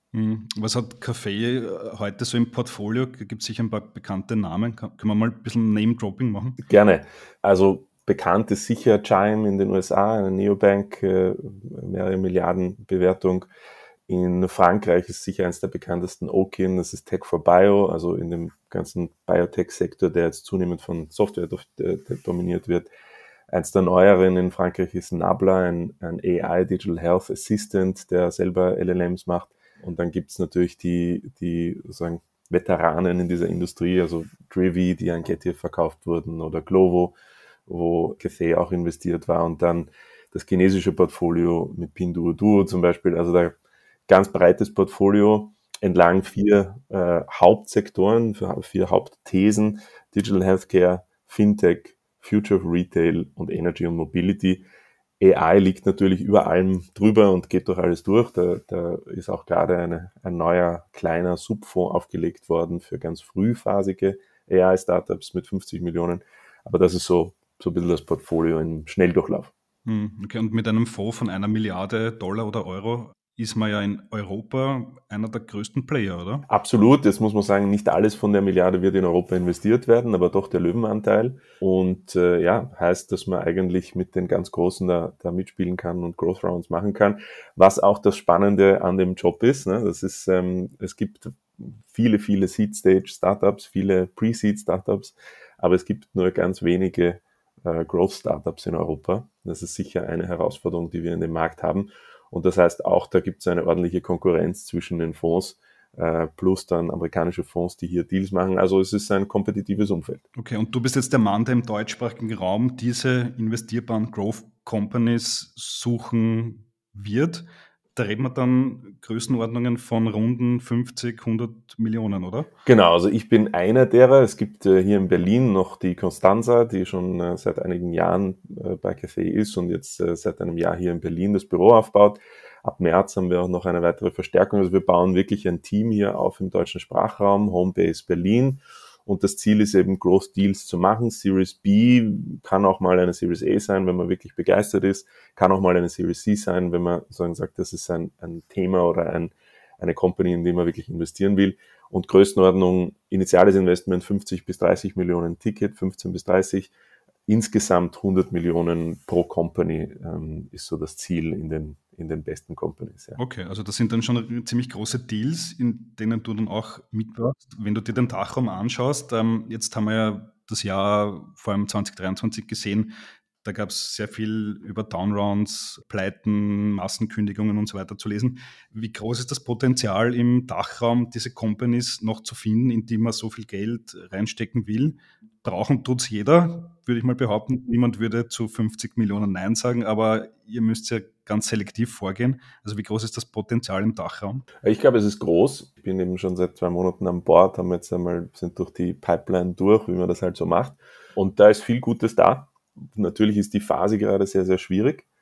Hm. Was hat Kaffee äh, heute so im Portfolio? Gibt es sicher ein paar bekannte Namen? Können wir mal ein bisschen Name-Dropping machen? Gerne. Also bekannt ist sicher Chime in den USA, eine Neobank, äh, mehrere Milliarden Bewertung. In Frankreich ist sicher eines der bekanntesten Okin, das ist Tech for Bio, also in dem ganzen Biotech-Sektor, der jetzt zunehmend von Software dominiert wird. Eins der neueren in Frankreich ist Nabla, ein, ein AI Digital Health Assistant, der selber LLMs macht. Und dann gibt's natürlich die, die sozusagen Veteranen in dieser Industrie, also Drivy, die an Getir verkauft wurden, oder Glovo, wo Cathay auch investiert war. Und dann das chinesische Portfolio mit Pinduoduo zum Beispiel. Also da ganz breites Portfolio entlang vier äh, Hauptsektoren, vier Hauptthesen, Digital Healthcare, Fintech, Future of Retail und Energy und Mobility. AI liegt natürlich über allem drüber und geht durch alles durch. Da, da ist auch gerade eine, ein neuer kleiner Subfonds aufgelegt worden für ganz frühphasige AI-Startups mit 50 Millionen. Aber das ist so, so ein bisschen das Portfolio im Schnelldurchlauf. Hm, okay, und mit einem Fonds von einer Milliarde Dollar oder Euro ist man ja in Europa einer der größten Player, oder? Absolut. Jetzt muss man sagen, nicht alles von der Milliarde wird in Europa investiert werden, aber doch der Löwenanteil. Und äh, ja, heißt, dass man eigentlich mit den ganz Großen da, da mitspielen kann und Growth Rounds machen kann. Was auch das Spannende an dem Job ist, ne? das ist, ähm, es gibt viele, viele Seed-Stage-Startups, viele Pre-Seed-Startups, aber es gibt nur ganz wenige äh, Growth Startups in Europa. Das ist sicher eine Herausforderung, die wir in dem Markt haben. Und das heißt auch, da gibt es eine ordentliche Konkurrenz zwischen den Fonds äh, plus dann amerikanische Fonds, die hier Deals machen. Also es ist ein kompetitives Umfeld. Okay, und du bist jetzt der Mann, der im deutschsprachigen Raum diese investierbaren Growth Companies suchen wird. Da reden wir dann Größenordnungen von runden 50, 100 Millionen, oder? Genau, also ich bin einer derer. Es gibt äh, hier in Berlin noch die Constanza, die schon äh, seit einigen Jahren äh, bei Café ist und jetzt seit einem Jahr hier in Berlin das Büro aufbaut. Ab März haben wir auch noch eine weitere Verstärkung. Also wir bauen wirklich ein Team hier auf im deutschen Sprachraum, Homebase Berlin und das Ziel ist eben, Growth Deals zu machen. Series B kann auch mal eine Series A sein, wenn man wirklich begeistert ist, kann auch mal eine Series C sein, wenn man sagen sagt, das ist ein, ein Thema oder ein, eine Company, in die man wirklich investieren will. Und Größenordnung, initiales Investment 50 bis 30 Millionen Ticket, 15 bis 30 insgesamt 100 Millionen pro Company ähm, ist so das Ziel in den, in den besten Companies. Ja. Okay, also das sind dann schon ziemlich große Deals, in denen du dann auch mitwirkst. Wenn du dir den Dachraum anschaust, ähm, jetzt haben wir ja das Jahr vor allem 2023 gesehen, da gab es sehr viel über Downrounds, Pleiten, Massenkündigungen und so weiter zu lesen. Wie groß ist das Potenzial im Dachraum, diese Companies noch zu finden, in die man so viel Geld reinstecken will? Brauchen tut es jeder, würde ich mal behaupten. Niemand würde zu 50 Millionen Nein sagen, aber ihr müsst ja ganz selektiv vorgehen. Also wie groß ist das Potenzial im Dachraum? Ich glaube, es ist groß. Ich bin eben schon seit zwei Monaten an Bord, haben jetzt einmal, sind durch die Pipeline durch, wie man das halt so macht. Und da ist viel Gutes da Natürlich ist die Phase gerade sehr, sehr schwierig.